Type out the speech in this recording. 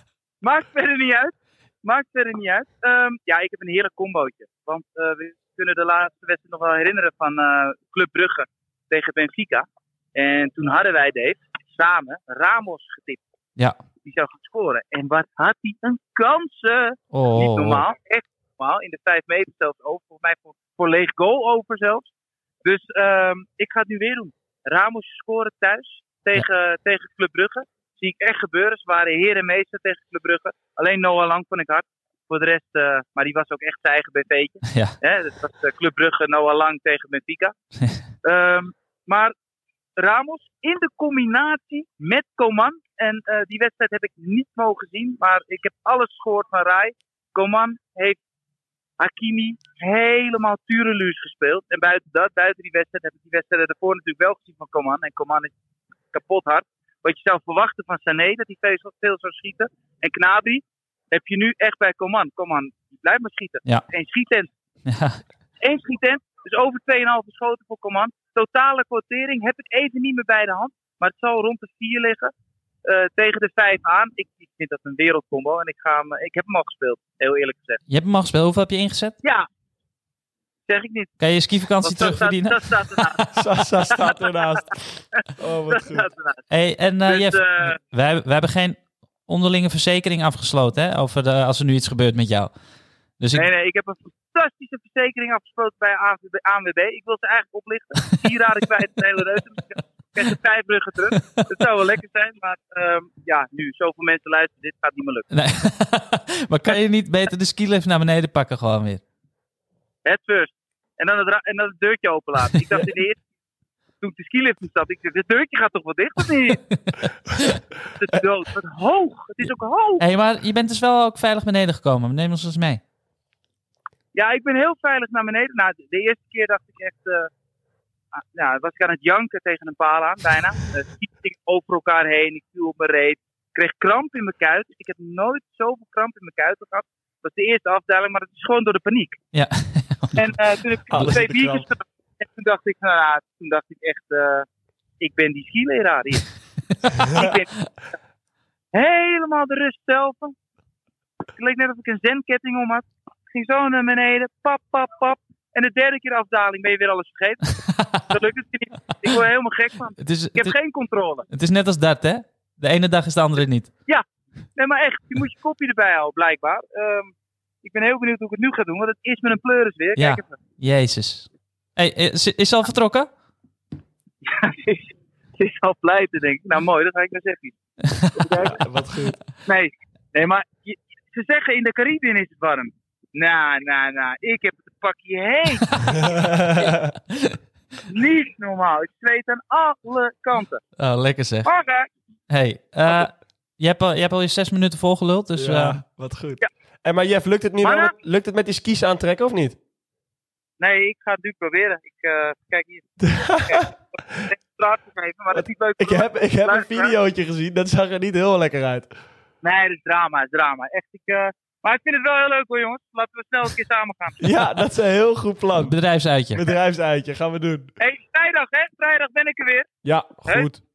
maakt verder niet uit. Maakt verder niet uit. Um, ja, ik heb een heerlijk combootje. Want uh, we kunnen de laatste wedstrijd nog wel herinneren van uh, Club Brugge tegen Benfica. En toen hadden wij, Dave, samen Ramos getipt. Ja. Die zou gaan scoren. En wat had hij een kansen. Oh. Niet normaal. Echt normaal. In de 5 meter zelfs over. Volgens mij voor, voor leeg goal over zelfs. Dus um, ik ga het nu weer doen. Ramos scoren thuis tegen, ja. tegen Club Brugge. Zie ik echt gebeuren. Ze waren heer en meester tegen Club Brugge. Alleen Noah Lang vond ik hard. Voor de rest, uh, maar die was ook echt zijn eigen BV'tje. Ja. Hè, dat was uh, Club Brugge, Noah Lang tegen Benfica. um, maar Ramos in de combinatie met Coman. En uh, die wedstrijd heb ik niet mogen zien. Maar ik heb alles gehoord van Rai. Coman heeft Hakimi helemaal tureluus gespeeld. En buiten dat, buiten die wedstrijd, heb ik die wedstrijd ervoor natuurlijk wel gezien van Coman. En Coman is kapot hard. Wat je zou verwachten van Sané, dat hij veel, veel zou schieten. En Knabri heb je nu echt bij Coman. Coman, blijf maar schieten. Ja. Eén schietent. Ja. Eén schietent. Dus over 2,5 schoten voor Coman. Totale quotering heb ik even niet meer bij de hand. Maar het zal rond de 4 liggen. Uh, tegen de 5 aan. Ik, ik vind dat een wereldcombo. En ik, ga hem, ik heb hem al gespeeld, heel eerlijk gezegd. Je hebt hem al gespeeld. Hoeveel heb je ingezet? Ja. Zeg ik niet. Kan je je skivakantie terugverdienen? Dat staat ernaast. dat staat ernaast. Oh, wat goed. Hey, en uh, dus, Jeff, uh, wij, wij hebben geen onderlinge verzekering afgesloten, hè? Over de, als er nu iets gebeurt met jou. Dus ik... Nee, nee, ik heb een fantastische verzekering afgesloten bij ANWB. Ik wil ze eigenlijk oplichten. Hier raad ik kwijt hele reus. Ik krijg de vijf bruggen terug. Dat zou wel lekker zijn, maar um, ja, nu zoveel mensen luisteren, dit gaat niet meer lukken. Nee. maar kan je niet beter de skilift naar beneden pakken gewoon weer? Het first. En dan het, en dan het deurtje openlaten. Ik dacht in de eerste toen ik de skilift instapte, ik dacht, dit deurtje gaat toch wel dicht of niet? het is dood. Wat hoog. Het is ook hoog. Hey, maar je bent dus wel ook veilig beneden gekomen. Neem ons eens mee. Ja, ik ben heel veilig naar beneden. Nou, de, de eerste keer dacht ik echt... Uh, ja, was ik aan het janken tegen een paal aan, bijna. Uh, ik over elkaar heen, ik viel op mijn reet. kreeg kramp in mijn kuit. Ik heb nooit zoveel kramp in mijn kuiten gehad. Dat is de eerste afdaling, maar dat is gewoon door de paniek. Ja. En eh, toen heb ik twee in biertjes gedaan. En toen dacht ik, nou ja, toen dacht ik echt, eh, ik ben die skileraar hier. ik ben helemaal de rust zelf. Het leek net of ik een zenketting om had. Ik ging zo naar beneden, pap, pap, pap. En de derde keer afdaling ben je weer alles vergeten. dat lukt het niet. Ik word helemaal gek van. het, is, Ik heb het, is- geen controle. het is net als dat, hè? De ene dag is de andere niet. Nee, maar echt, je moet je kopje erbij houden, blijkbaar. Ehm, ik ben heel benieuwd hoe ik het nu ga doen, want het is met een pleuris weer. Ja. Kijk even. Jezus. Hey, is, is ze al vertrokken? ze, is, ze is al pleiten, denk ik. Nou, mooi, dat ga ik maar zeggen. Wat goed. Nee, nee maar je- ze zeggen in de Caribbean is het warm. Nou, nou, nou, ik heb het een pakje heet. Niet normaal. Ik zweet aan alle kanten. Oh, lekker zeg. Oké. Hey, eh, je, hebt al, je hebt al je zes minuten volgeluld, dus eh, ja, wat goed. En maar Jeff, lukt het nu wel met, lukt het met die skis aantrekken of niet? Nee, ik ga het nu proberen. Ik, eh, kijk hier. Ik straat geven, maar dat is niet leuk. Ik heb, ik heb een videootje gezien, dat zag er niet heel lekker uit. Nee, dat is drama, het is drama. Echt, ik, eh, maar ik vind het wel heel leuk hoor, jongens. Laten we snel een keer samen gaan. Ja, dat is een heel goed plan. bedrijfsuitje. Bedrijfsuitje, gaan we doen. hey, vrijdag, hè? Vrijdag ben ik er weer. Ja, goed.